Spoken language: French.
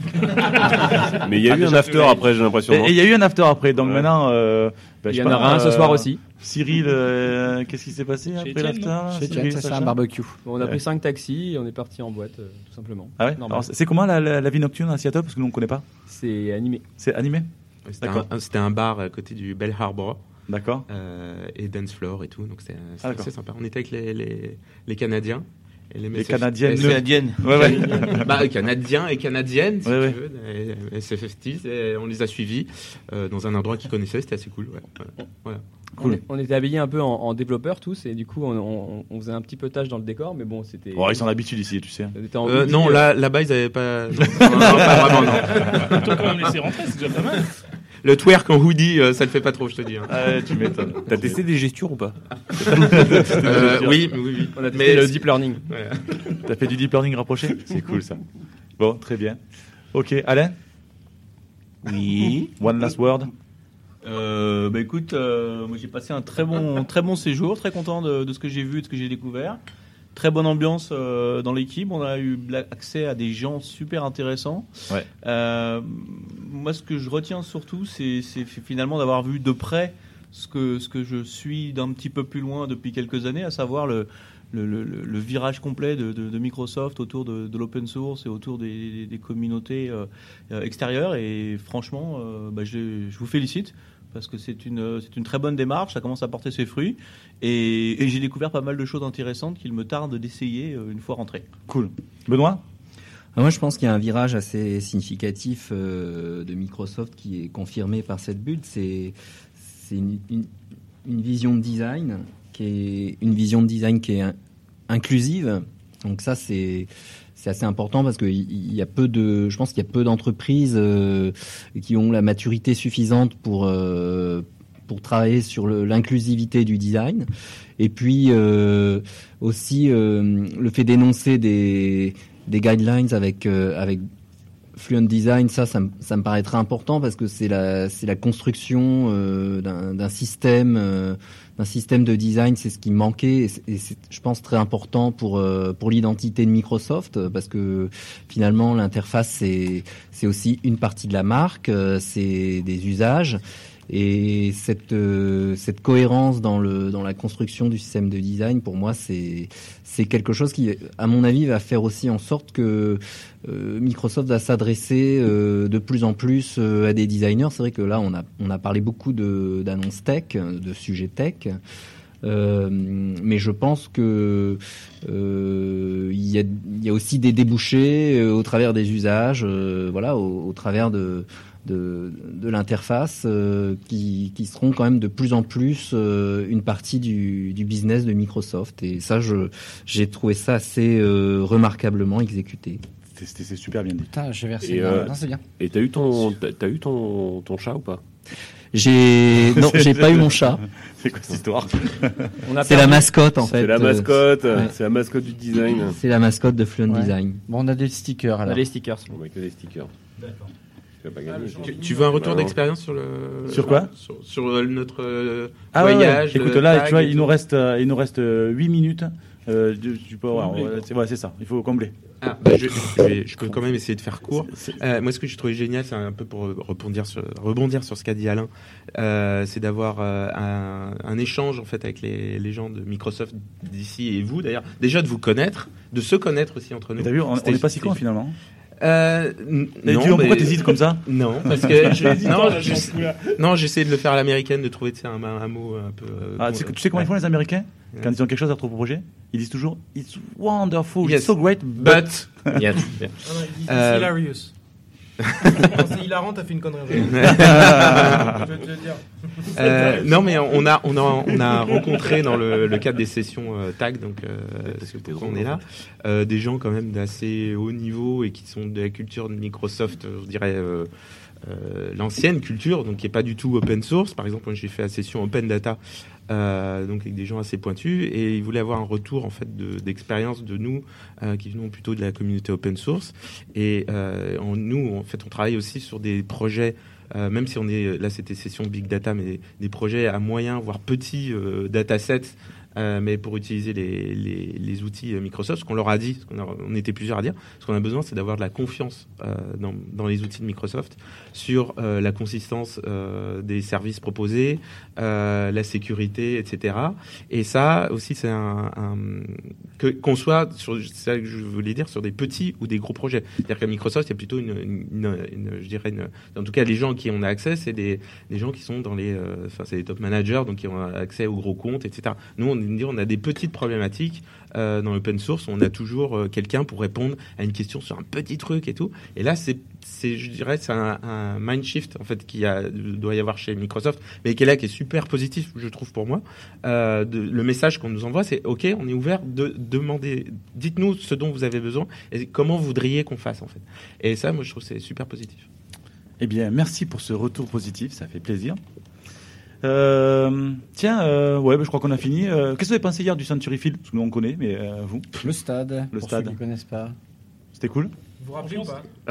Ah. Mais il y a eu un after après, j'ai l'impression, non Et et il y a eu un after après, donc Ouais. maintenant. euh, bah, Il je y sais en pas, aura un ce euh, soir aussi. Cyril, euh, qu'est-ce qui s'est passé après l'after là, Cyril, Sacha Bon, on a Ouais. pris 5 taxis et on est parti en boîte, euh, tout simplement. Ah ouais Normal. Alors, C'est c'est comment la, la- la vie nocturne à Seattle Parce que nous on connaît pas. C'est euh, animé. C'est animé C'était D'accord. un, c'était un bar à côté du Bell Harbor. D'accord. Ah, et dance floor et tout, donc c'était c'était d'accord. assez sympa. On était avec les, les, les Canadiens. Les Canadiennes. Les Canadiennes. Ouais, ouais. bah, Canadiens et Canadiennes, si Ouais, ouais. tu veux. SFFT, on les a suivis euh, dans un endroit qu'ils connaissaient, c'était assez cool. ouais. Voilà. Voilà. On, est- on était habillés un peu en, en développeurs tous, et du coup, on, on- on faisait un petit peu tâche dans le décor, mais bon, c'était. Oh, ils sont d'habitude ici, tu sais. On était en Euh, hoodie, non, euh, là, là-bas, ils n'avaient pas. Non, non, pas vraiment, non. Plutôt quand même laisser rentrer, c'est déjà pas mal. Le twerk en hoodie, euh, ça le fait pas trop, je te dis. hein. Ah ouais, tu m'étonnes. T'as testé des gestures ou pas Euh, Oui, oui, oui. On a testé le deep learning. Ouais. T'as fait du deep learning rapproché C'est cool ça. Bon, très bien. Ok, Alain Oui. One last word. Euh, bah écoute, euh, moi j'ai passé un très bon, très bon séjour, très content de, de ce que j'ai vu, de ce que j'ai découvert. Très bonne ambiance euh, dans l'équipe. On a eu la- accès à des gens super intéressants. Ouais. Euh, moi, ce que je retiens surtout, c'est c'est finalement d'avoir vu de près ce que, ce que je suis d'un petit peu plus loin depuis quelques années, à savoir le, le, le- le- le virage complet de, de- de Microsoft autour de, de l'open source et autour des, des communautés euh, euh, extérieures. Et franchement, euh, bah, je, je vous félicite. Parce que c'est une, euh, c'est une très bonne démarche, ça commence à porter ses fruits. Et, et j'ai découvert pas mal de choses intéressantes qu'il me tarde d'essayer euh, une fois rentré. Cool. Benoît Ah, Moi, je pense qu'il y a un virage assez significatif euh, de Microsoft qui est confirmé par cette bulle. C'est c'est une, une- une vision de design qui est une vision de design qui est in- inclusive. Donc ça, c'est c'est assez important parce que il- il y a peu de, je pense qu'il y a peu d'entreprises euh, qui ont la maturité suffisante pour euh, pour travailler sur le- l'inclusivité du design. Et puis euh, aussi euh, le fait d'énoncer des, des guidelines avec, euh, avec Fluent Design, ça, ça, me- ça me paraîtra important parce que c'est la, c'est la construction euh, d'un d'un système, euh, d'un système de design, c'est ce qui manquait et c'est- et c'est, je pense, très important pour, euh, pour l'identité de Microsoft euh, parce que finalement, l'interface, c'est, c'est aussi une partie de la marque, euh, c'est des usages. Et cette, euh, cette cohérence dans, le, dans la construction du système de design, pour moi, c'est c'est quelque chose qui, à mon avis, va faire aussi en sorte que euh, Microsoft va s'adresser euh, de plus en plus euh, à des designers. C'est vrai que là, on a, on a parlé beaucoup de- d'annonces tech, de sujets tech. Euh, mais je pense que euh, il y, a, il y a aussi des débouchés euh, au travers des usages, euh, voilà, au, au travers de de, de l'interface euh, qui, qui seront quand même de plus en plus euh, une partie du, du business de Microsoft. Et ça, je j'ai trouvé ça assez euh, remarquablement exécuté. C'était c'est super bien dit. Putain, j'ai versé. Et Non, euh, non, c'est bien. et t'as eu ton, t'as t'as eu ton, ton chat ou pas J'ai non, j'ai pas eu mon chat. C'est quoi cette histoire On a C'est la mascotte en fait. C'est la euh, mascotte, ouais. c'est la mascotte du design. C'est la mascotte de Fluent Ouais. Design. Bon, on a des stickers on a alors. les stickers. On va bah, que des stickers. D'accord. Tu vas pas gagner. Tu, tu veux un retour Bah, non. d'expérience sur le. Sur quoi Sur, sur, euh, notre euh, Ah ouais, ouais. voyage. le Écoute, là, tag tu vois, et il tout. nous reste, euh, il nous reste 8 minutes. Euh, tu, tu peux, ouais, Combler. ouais, c'est ouais, c'est ça, il faut combler. Ah, bah, je, je vais- je peux quand même essayer de faire court. Euh, moi, ce que j'ai trouvé génial, c'est un peu pour rebondir sur, rebondir sur ce qu'a dit Alain, euh, c'est d'avoir euh, un, un échange en fait avec les, les gens de Microsoft d'ici et vous d'ailleurs. Déjà de vous connaître, de se connaître aussi entre nous. Mais t'as vu, on on C'était- est pas si con c'était- finalement. Euh, n- Mais non, dis-moi, pourquoi mais- t'hésites comme ça Non, parce que Je l'hésite non, pas, là, je- j'en fous, là. non, j'essaie de le faire à l'américaine, de trouver tu sais, un, un mot un peu. euh, Ah, con- tu sais- tu sais comment ils font les Américains Quand ils ont quelque chose à trop projet, ils disent toujours It's wonderful, Yes. it's so great, but. But yes. Ah non, il dit, Euh, C'est hilarious. Quand c'est hilarant, t'as fait une connerie. je vais te le dire. Euh, non, mais on a, on a, on a rencontré dans le, le cadre des sessions euh, TAG, donc euh, c'est pourquoi on est là, euh, des gens quand même d'assez haut niveau et qui sont de la culture de Microsoft, euh, je dirais. euh, euh, l'ancienne culture, donc qui est pas du tout open source. Par exemple, moi, j'ai fait la session open data, euh, donc avec des gens assez pointus, et ils voulaient avoir un retour en fait de- d'expérience de, nous euh, qui venons plutôt de la communauté open source. Et euh, on- nous, en fait, on travaille aussi sur des projets. euh, même si on est là, c'était session big data, mais des projets à moyen voire petits euh, datasets, euh, mais pour utiliser les, les- les outils euh, Microsoft, ce qu'on leur a dit, ce qu'on leur- on était plusieurs à dire, ce qu'on a besoin, c'est d'avoir de la confiance euh, dans, dans les outils de Microsoft sur euh, la consistance euh, des services proposés, euh, la sécurité, etc. Et ça aussi, c'est un, un- que qu'on soit sur, c'est ça que je voulais dire, sur des petits ou des gros projets. C'est-à-dire qu'à Microsoft, il y a plutôt une, une- une- une- je dirais, une- en tout cas, les gens qui on a accès, c'est des, des gens qui sont dans les, euh, enfin, c'est les top managers, donc qui ont accès aux gros comptes, etc. Nous, on de me dire on a des petites problématiques euh, dans l'open source, on a toujours euh, quelqu'un pour répondre à une question sur un petit truc et tout. Et là, c'est, c'est je dirais, c'est un, un mind shift en fait qui a, doit y avoir chez Microsoft, mais qui est là, qui est super positif, je trouve pour moi. Euh, de- le message qu'on nous envoie, c'est OK, on est ouvert, de, demandez, dites-nous ce dont vous avez besoin et comment vous voudriez qu'on fasse en fait. Et ça, moi, je trouve que c'est super positif. Eh bien, merci pour ce retour positif, ça fait plaisir. Euh, tiens, euh, ouais, bah, je crois qu'on a fini. Euh, Qu'est-ce que vous avez pensé hier du Century Field Parce que nous on connaît, mais euh, vous Le stade. Le pour stade. ceux qui connaissent pas. C'était cool Vous vous rappelez ou pas